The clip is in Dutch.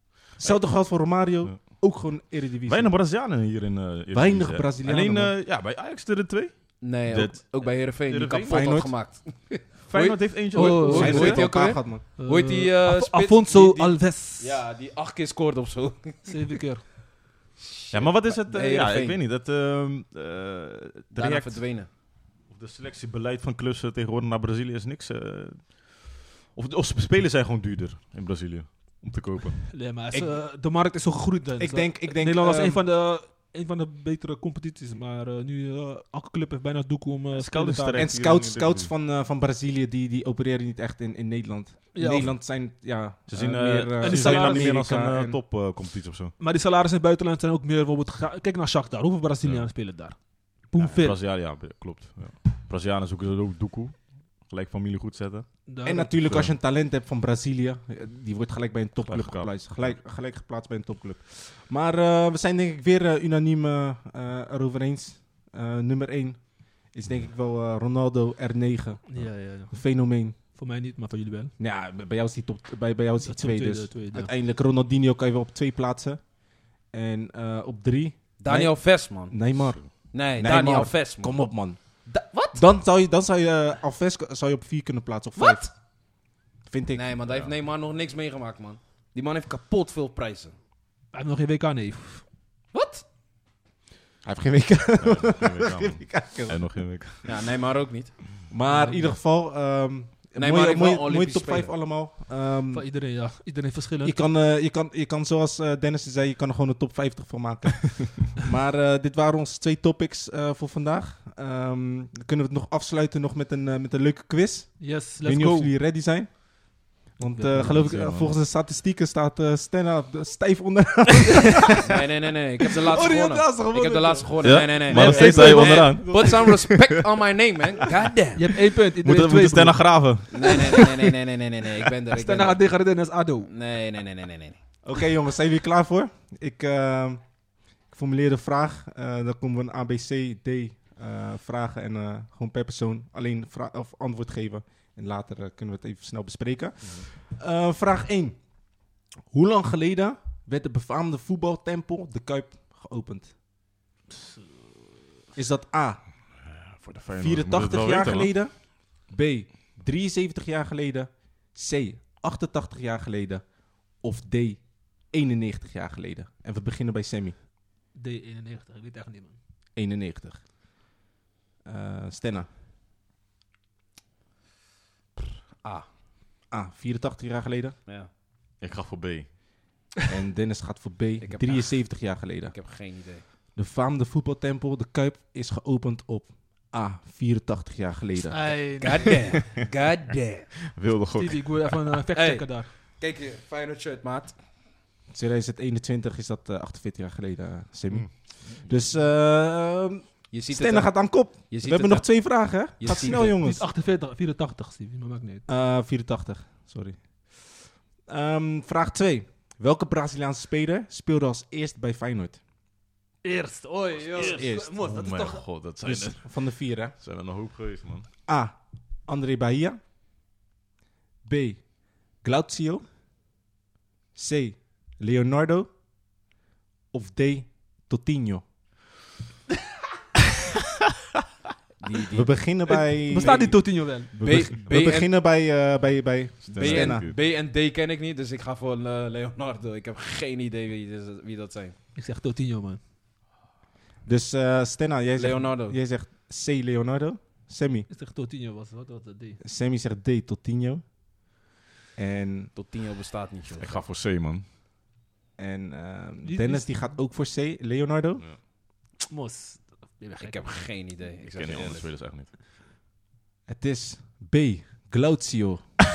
Hetzelfde geldt voor Romario. Ja. Ook gewoon Eredivisie. Weinig Brazilianen hier in. eh, Eredivisie, Weinig hè. Brazilianen, Alleen eh, ja, bij Ajax er twee. Nee, ook, Dit- ook bij Heerenveen. Die Heerenveen? kapot had Feyenoord? gemaakt. Feyenoord heeft eentje. Oh, ooit- oh, Hoe Hoe ooit- heet ooit- die ook alweer? Gehad, man. Hoe heet die, eh, Af- spits? Afonso Die- die- Alves. Ja, die acht keer scoorde of zo. Zeven keer. Ja, maar wat is het? eh, Nee, ja, Heerenveen. ik weet niet. Dat ehm, eh, het Daarna traject verdwenen. of de selectiebeleid van clubs eh, tegenwoordig naar Brazilië is niks. eh. of, of spelers zijn gewoon duurder in Brazilië om te kopen. Nee, maar Ik- ze- eh, de markt is zo gegroeid. Dan. Ik Zo. denk, ik denk... eh, Nederland was ehm, een, van de, een van de betere competities. Maar eh, nu, eh elke club heeft bijna doek om... eh Scouting spelers te halen. direct En hier scouts, in dit scouts doen. van, eh, van Brazilië, die, die opereren niet echt in, in Nederland. In Ja, of- Nederland zijn, ja... Ze eh, zien eh meer, eh, en ze die zien Nederland salaris- niet meer als een Amerika eh, en- topcompetitie of zo. Maar die salarissen in het buitenland zijn ook meer... Bijvoorbeeld, ga- kijk naar Shakhtar. Hoeveel Brazilianen spelen daar? Ja, Boemveel. Brazilianen, ja, be- klopt. Ja. Brazilianen zoeken ze ook doekoe. Gelijk familie goed zetten. En natuurlijk, als je een talent hebt van Brazilië, eh, die wordt gelijk bij een topclub Gelijk gekapt. geplaatst. Gelijk, gelijk geplaatst bij een topclub. Maar eh, we zijn denk ik weer eh, unaniem eh, eh, erover eens. Eh, nummer 1 is denk ik wel eh, Ronaldo R9. Ja, ja, ja. Een fenomeen. Voor mij niet, maar voor jullie wel. Ja, bij bij jou is die, top, bij, bij jou is die Dat is twee de dus. tweede, tweede, ja. Uiteindelijk Ronaldinho kan je wel op twee plaatsen. En eh, op drie, Daniel Ves, man. Neymar. Nee, Neymar. Daniel Ves, man. Kom op man. Da- wat? Dan zou je, dan zou je eh, Alves k- zou je op vier kunnen plaatsen. Of vijf. Wat? Vind ik. Nee, maar daar heeft Neymar nog niks meegemaakt, man. Die man heeft kapot veel prijzen. Hij heeft nog geen WK, nee. Wat? Hij heeft geen week. Ja, nog geen WK, man. en nog geen week. Ja, Neymar ook niet. Maar in ieder geval, ehm maar mooie, ik wil mooie, Olympisch mooie top 5 spelen. allemaal. Ehm, Van iedereen, ja. Iedereen verschillend. je, kan, eh, je, kan, je kan, zoals eh, Dennis zei, je kan er gewoon een top 50 van maken. maar eh, dit waren onze twee topics eh, voor vandaag. Ehm, dan kunnen we het nog afsluiten nog met een, eh, met een leuke quiz. Yes, Ik weet let's niet of go. jullie ready zijn. Want Ik ben eh, er geloof ik, niet, ja, eh, man. volgens de statistieken staat eh Stenna op de- stijf onder. Nee, nee, nee, nee. Ik heb de laatste Oh, die had gewonnen. de laatste Ik heb de gewonnen, laatste gewonnen. Ja? Nee, nee, nee. Maar nog Nee, steeds nee, sta je nee. onderaan. Put some respect on my name, man. Goddamn. Je hebt één punt. Iedereen Moeten we twee. moeten Stenna graven. Nee, nee, nee, nee, nee, nee, nee, nee, nee. Ik ben er. Ik ben nou Stenna gaat er. degraderen als ADO. Nee, nee, nee, nee, nee, nee. Oké jongens, zijn jullie klaar voor? Ik, eh, ik formuleer de vraag. Eh, dan komen we een ABC, D eh, vragen en eh, gewoon per persoon alleen vra- of antwoord geven. En later eh, kunnen we het even snel bespreken. Eh, vraag 1. Hoe lang geleden werd de befaamde voetbaltempel De Kuip geopend? Is dat A, Voor de Feyenoord eh, moet je het 84 wel jaar weten, man. geleden. B. 73 jaar geleden. C. 88 jaar geleden. Of D. 91 jaar geleden. En we beginnen bij Sammy. D91, ik weet echt niet, man. 91. Eh, Stenna. A. A. 84 jaar geleden. Ja. Ik ga voor B. En Dennis gaat voor B. heb 73 jaar geleden. Ik heb geen idee. De faamde voetbaltempel De Kuip is geopend op A. 84 jaar geleden. Goddamn. Goddamn. Wilde gok. Stevie, ik wil even een Hey. factchecken daar. Kijk hier, Feyenoord shirt, maat. 2021 is dat eh, 48 jaar geleden, eh, Sammy. Mm. Dus eh Je ziet Stenna het. hè? gaat aan kop. Je ziet We hebben het, nog twee vragen, hè? Je Gaat ziet snel, het. Niet jongens. 48, 84, Stevie, maar maakt niet uit. Eh, 84, sorry. Ehm, vraag 2. Welke Braziliaanse speler speelde als eerst bij Feyenoord? Eerst, oei, joh. eerst. Moord, dat Oh is mijn toch... god, dat zijn Dus er, van de vier, hè? zijn er een hoop geweest, man. A. André Bahia. B. Glaucio. C. Leonardo. Of D. Totinho. Die, We die beginnen bij... Bestaat die Totinho wel? We, B- beg- B- we beginnen bij, eh, bij, bij B, Stenna. en, B en D ken ik niet, dus ik ga voor eh, Leonardo. Ik heb geen idee wie, dit- wie dat zijn. Ik zeg Totinho, man. Dus eh, Stenna, jij zegt, Leonardo. jij zegt C. Leonardo. Sammy. Is tegen Totinho was, wat was dat? D. Sammy zegt D. Totinho. En, Tot tien jaar bestaat niet, joh. Ik ga voor C, man. en ehm, Die- Dennis die gaat ook voor C. Leonardo. Mos. Ik Ik heb geen idee. Ik Ik zeg ken je die andere eerlijk. spelers echt niet. Het is B. Glauzio.